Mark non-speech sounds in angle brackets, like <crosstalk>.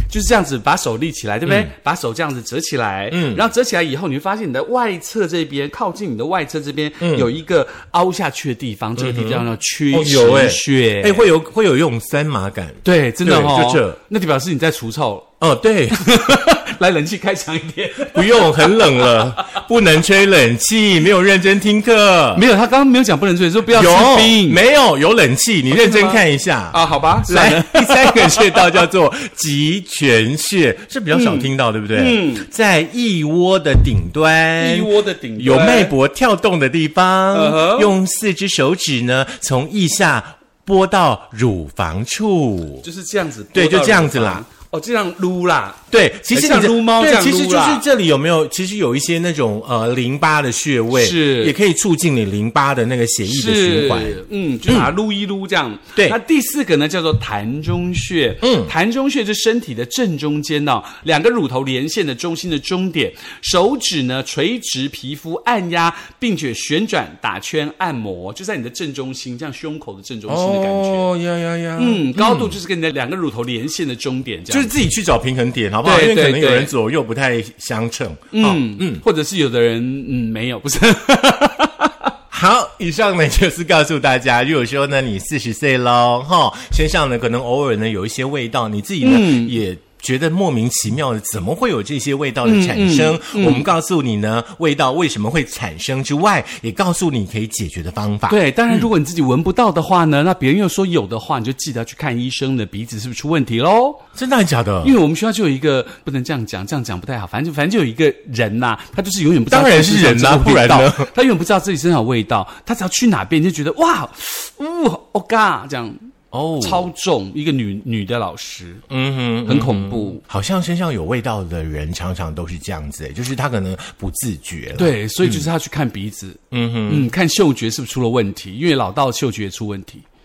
就是这样子，把手立起来，对不嗯对？把手这样子折起来，嗯，然后折起来以后，你会发现你的外侧这边，靠近你的外侧这边、有一个凹下去的地方，这个地方叫曲嗯哦有哎池穴，哎，会有会有一种酸麻感。对，真的对哦，就这，那就表示你在除臭。 <laughs> 哦，对。来，冷气开强一点。不用，很冷了，不能吹冷气，没有认真听课。没有，他刚刚没有讲不能吹，说不要吃啊有冰。没有？有冷气，你认真看一下。啊，好吧，算来了，第三个穴道叫做极泉穴，是比较少听到，对不对？嗯，在腋窝的顶端，一窝的顶端有脉，搏跳动的地嗯方，哼用四只手指呢，从腋下拨到乳房处。就是这样子。对拨到就这样子啦乳房。哦，这样撸啦。对，其实你哎很像撸猫对这，样其实撸就是啦这里有没有？其实有一些那种呃淋巴的穴位，是也可以促进你淋巴的那个血液的循环。是，嗯，就把它撸一撸这样。对那第四个呢叫做膻中穴，嗯膻中穴是身体的正中间哦，两个乳头连线的中心的终点，手指呢垂直皮肤按压，并且旋转打圈按摩，就在你的正中心，这样胸口的正中心的感觉。哦呀呀呀，嗯。嗯，高度就是跟你的两个乳头连线的终点，这样子就是自己去找平衡点，好不好？对因为可对能有对人左右不太相称。哦，嗯嗯，或者是有的人嗯没有，<laughs> 不是好，以上呢就是告诉大家，如果说呢你四十岁喽，哈，身上呢可能偶尔呢有一些味道，你自己呢、嗯也。觉得莫名其妙的，怎么会有这些味道的产生？嗯我们告诉你呢，味道为什么会产生之外，也告诉你可以解决的方法。对。当然，如果你自己闻不到的话呢，那别人又说有的话，你就记得要去看医生，你的鼻子是不是出问题喽？真的还假的因？为我们学校就有一个不能这样讲，这样讲不太好。反正就反正就有一个人呐、他就是永远不知道当然自己是人呐身上有味道不然呢他永远不知道自己身上有味道。他只要去哪边就觉得哇，呜，哦嘎，这样哦超重。一个女女的老师，嗯哼，很恐怖。好像身上有味道的人，常常都是这样子，就是他可能不自觉了。对，所以就是他去看鼻子，嗯哼，嗯，看嗅觉是不是出了问题，因为老到嗅觉出问题。